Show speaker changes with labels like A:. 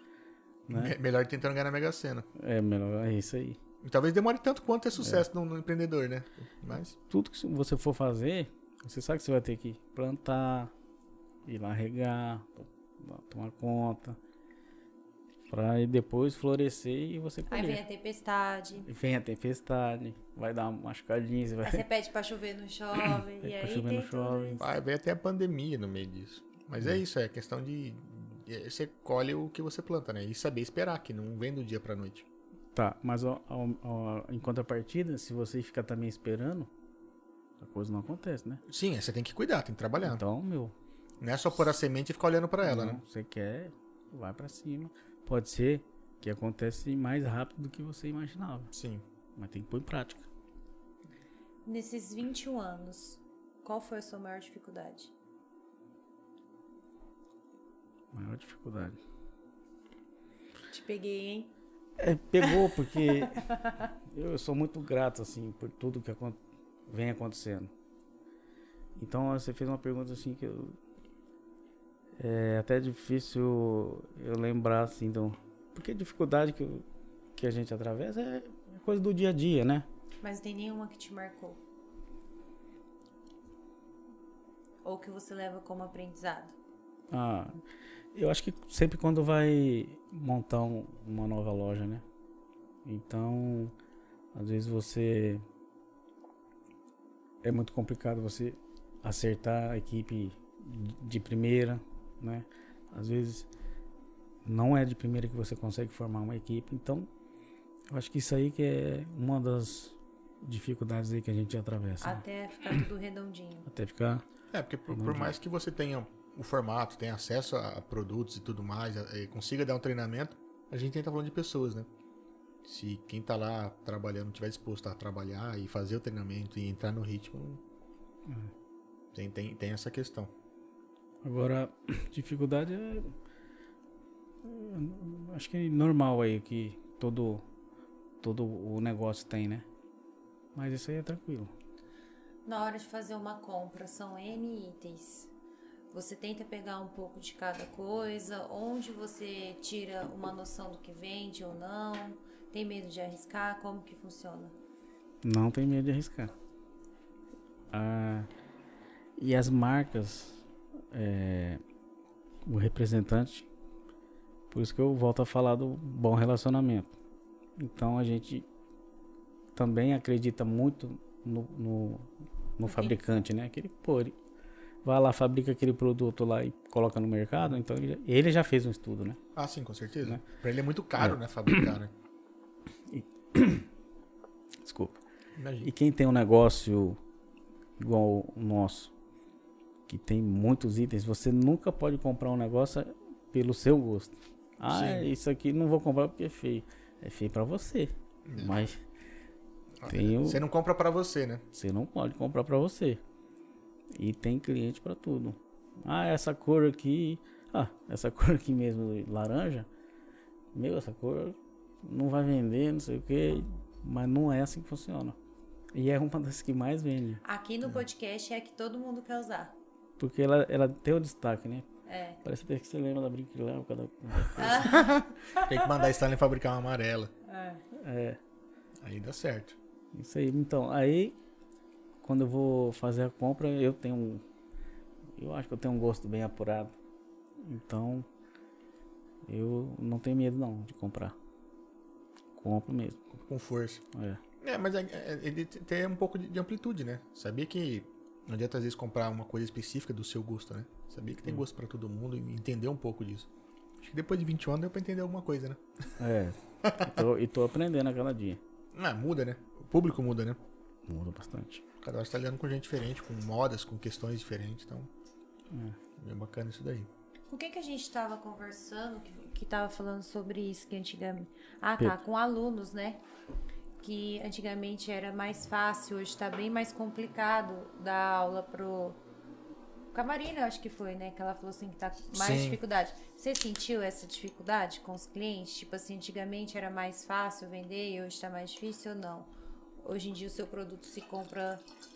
A: Né?
B: Me- melhor tentando ganhar na Mega Sena.
A: É melhor, é isso aí.
B: E talvez demore tanto quanto é sucesso no, no empreendedor, né? Mas
A: Tudo que você for fazer, você sabe que você vai ter que plantar, ir lá regar, to- tomar conta, pra aí depois florescer e você
C: Aí vem
A: colher.
C: a tempestade,
A: E Vem a tempestade, vai dar uma machucadinha, você vai...
C: aí você pede pra chover, não chove,
A: Pede
C: e
A: pra
C: aí
A: chover,
C: tem
A: não chove.
C: tudo isso.
B: vai, vai até a pandemia no meio disso. Mas é isso, é questão de. é, Você colhe o que você planta, né? E saber esperar, que não vem do dia pra noite.
A: Tá, mas ao- ao- ao- em contrapartida, se você ficar também esperando, a coisa não acontece, né?
B: Sim, é, você tem que cuidar, tem que trabalhar.
A: Então, Uhum. meu,
B: Não é só pôr a semente e ficar olhando pra ela,
A: não,
B: né?
A: você quer, vai pra cima. Pode ser que acontece mais rápido do que você imaginava,
B: Sim.
A: mas tem que pôr em prática.
C: Nesses 21 anos, qual foi a sua maior dificuldade?
A: Maior dificuldade.
C: Te peguei, hein?
A: É, pegou porque eu sou muito grato assim por tudo que acon- vem acontecendo. Então você fez uma pergunta assim que eu é até difícil eu lembrar assim, então, porque a dificuldade que, eu- que a gente atravessa é coisa do dia a dia, né?
C: Mas não tem nenhuma que te marcou. Ou que você leva como aprendizado.
A: Ah, eu acho que sempre quando vai montar um- uma nova loja, né? Então, às vezes você é muito complicado você acertar a equipe de- de primeira, né? Às vezes não é de primeira que você consegue formar uma equipe, então eu acho que isso aí que é uma das dificuldades aí que a gente atravessa. né?
C: Até ficar tudo redondinho.
A: Até ficar
B: É, porque por, por mais que você tenha o formato, tenha acesso a, a produtos e tudo mais, a- e consiga dar um treinamento, a gente tenta falando de pessoas, né? Se quem tá lá trabalhando não tiver disposto a trabalhar e fazer o treinamento e entrar no ritmo, tem, tem, tem essa questão.
A: Agora, dificuldade é. é, Acho que é normal aí que todo, todo o negócio tem, né? Mas isso aí é tranquilo.
C: Na hora de fazer uma compra, são N itens. Você tenta pegar um pouco de cada coisa, onde você tira uma noção do que vende ou não, tem medo de arriscar, como que funciona?
A: Não tem medo de arriscar. Ah, e as marcas, é, o representante, por isso que eu volto a falar do bom relacionamento. Então a gente também acredita muito no, no, no fabricante, né? Aquele, pô, ele vai lá, fabrica aquele produto lá e coloca no mercado, então ele, ele já fez um estudo, né?
B: Ah, sim, com certeza. Pra ele é muito caro, né, fabricar, né?
A: Desculpa.
B: Imagina.
A: E quem tem um negócio igual o nosso, que tem muitos itens, você nunca pode comprar um negócio pelo seu gosto. Ah,
B: Sim.
A: isso aqui não vou comprar porque é feio. É feio pra você. Mas tem o-
B: É. Você não compra pra você, né?
A: você não pode comprar pra você. E tem cliente pra tudo. Ah, essa cor aqui, ah, essa cor aqui mesmo, laranja. Meu, essa cor não vai vender, não sei o que, mas não é assim que funciona. E é uma das que mais vende.
C: Aqui no podcast é a que todo mundo quer usar.
A: Porque ela, ela tem o destaque, né?
C: É.
A: Parece até que você lembra da Brinquilão. Cada...
B: Tem que mandar a Stalin fabricar uma amarela.
A: É,
B: Aí dá certo.
A: isso aí. Então, aí, quando eu vou fazer a compra, eu tenho um... Eu acho que eu tenho um gosto bem apurado. Então, eu não tenho medo, não, de comprar. Compro mesmo.
B: Com força.
A: É.
B: É, mas é- é- ele te- tem um pouco de de amplitude, né? Sabia que não adianta às vezes comprar uma coisa específica do seu gosto, né? Sabia que tem gosto pra todo mundo e entender um pouco disso. Acho que depois de 20 anos deu pra entender alguma coisa, né?
A: É. e, tô, e tô aprendendo a cada dia.
B: Ah, muda, né? O público muda, né?
A: Muda bastante.
B: Cada hora você tá lidando com gente diferente, com modas, com questões diferentes, então. É bacana isso daí.
C: Com quem que a gente estava conversando, que, que tava falando sobre isso que antigamente... Ah, tá,
A: Pedro.
C: com alunos, né? Que antigamente era mais fácil, hoje tá bem mais complicado dar aula pro... Com a Marina, eu acho que foi, né? Que ela falou assim que tá com mais
B: Sim.
C: dificuldade. Você sentiu essa dificuldade com os clientes? Tipo assim, antigamente era mais fácil vender e hoje tá mais difícil ou não? Hoje em dia o seu produto se compra